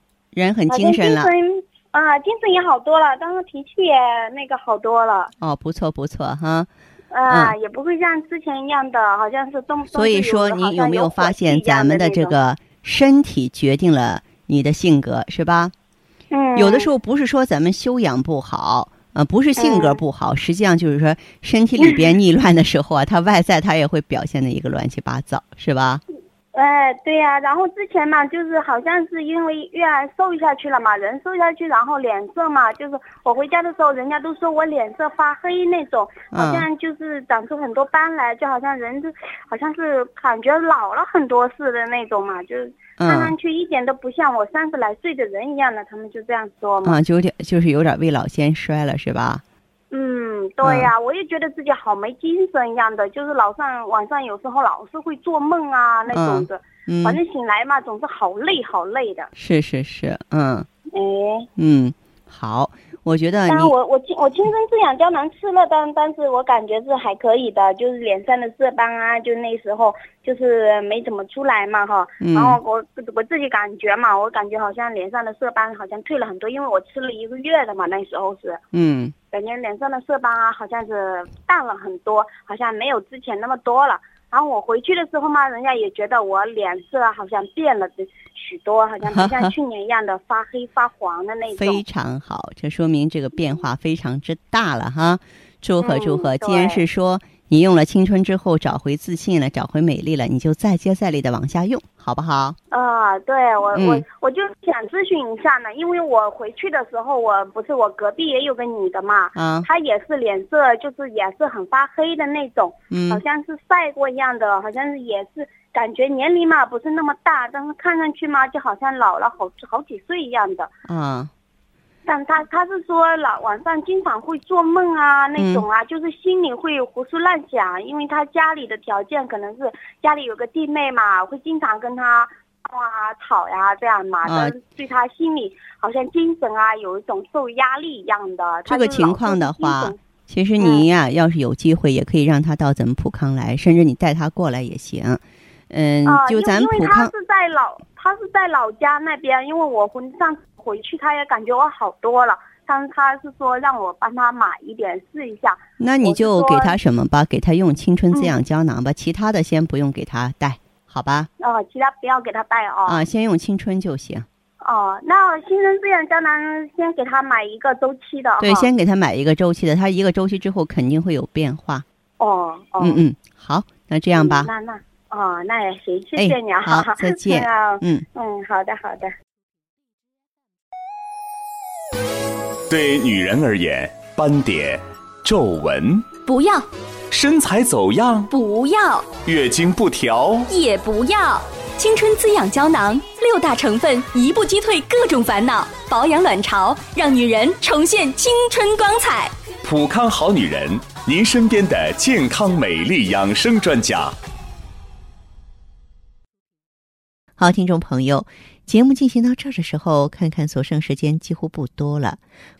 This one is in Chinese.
人很好精像神了。神啊，精神也好多了，当时脾气也那个好多了，哦，不错不错哈。啊，嗯也不会像之前一样的，好像是动不动所以就说，有好你像有没有有发火气现一样咱们的那这种，个身体决定了你的性格，是吧？嗯，有的时候不是说咱们修养不好，呃，不是性嗯格不好，实际上就是说身 体里边逆乱的时候啊，它外在它也会表现的一个乱七八糟，是吧？哎，对呀、然后之前嘛，就是好像是因为越来瘦下去了嘛，人瘦下去，然后脸色嘛，就是我回家的时候，人家都说我脸色发黑那种，好嗯像就是长出很多斑来，就好像人就好像是感觉老了很多似的那种嘛，就是看上嗯去一点都不像我三十来岁的人一样的，他们就这样说嘛。啊，就有点就是有点未老先衰了，是吧？嗯，对呀、我也觉得自己好没精神一样的，就是老上晚上有时候老是会做梦啊那种嗯的，嗯，反正醒来嘛总是好累好累的，是是是，嗯哎。嗯，好，我觉得但啊你我我青我青春滋养胶囊吃了，但但是我感觉是还可以的，就是脸上的色斑啊，就那时候就是没怎么出来嘛哈。嗯然后我我自己感觉嘛，我感觉好像脸上的色斑好像退了很多，因为我吃了一个月的嘛，那时候是嗯感觉脸上的色斑啊好像是淡了很多，好像没有之前那么多了。然后我回去的时候嘛，人家也觉得我脸色啊好像变了许多，好像不 像去年一样的发黑发黄的那种非。常好，这说明这个变化非常之大了哈。祝贺祝嗯贺！既然对是说你用了青春之后找回自信了，找回美丽了，你就再接再厉的往下用，好不好？啊，对我、我嗯我就想咨询一下呢，因为我回去的时候，我不是我隔壁也有个女的嘛，啊，她也是脸色就是也是很发黑的那种，好嗯像是晒过一样的，好像是也是感觉年龄嘛不是那么大，但是看上去嘛就好像老了好好几岁一样的。啊，但她她是说老晚上经常会做梦啊那种嗯啊，就是心里会胡思乱想，因为她家里的条件可能是家里有个弟妹嘛，会经常跟她。闹啊，吵呀、这样嘛，啊但是对她心里好像精神啊有一种受压力一样的。这个她就老情况的是精神话其实嗯你呀、要是有机会，也可以让他到咱们普康来，甚至你带他过来也行。嗯啊，，就因为咱因们为普他康，是在老，他是在老家那边，因为我回上次回去，他也感觉我好多了，但是他是说让我帮他买一点试一下。那我你是就给说嗯他什么吧，给他用青春滋养胶囊吧，其他的先不用给他带，好吧？呃，其他不要给他带哦。啊，先用青春就行。哦、那新生滋养胶囊先给他买一个周期的哈。对，先给他买一个周期的，他一个周期之后肯定会有变化。哦哦，嗯嗯，好，那这这样吧，那那哦，那也行，谢哎谢你啊，好 再见那嗯。嗯，好的好的。对女人而言，斑点、皱纹、不要，身材走样、不要，月经不调，也不要。青春滋养胶囊六大成分，一步击退各种烦恼，保养卵巢，让女人重现青春光彩。普康好女人，您身边的健康美丽养生专家。好，听众朋友，节目进行到这儿的时候，看看所剩时间几乎不多了。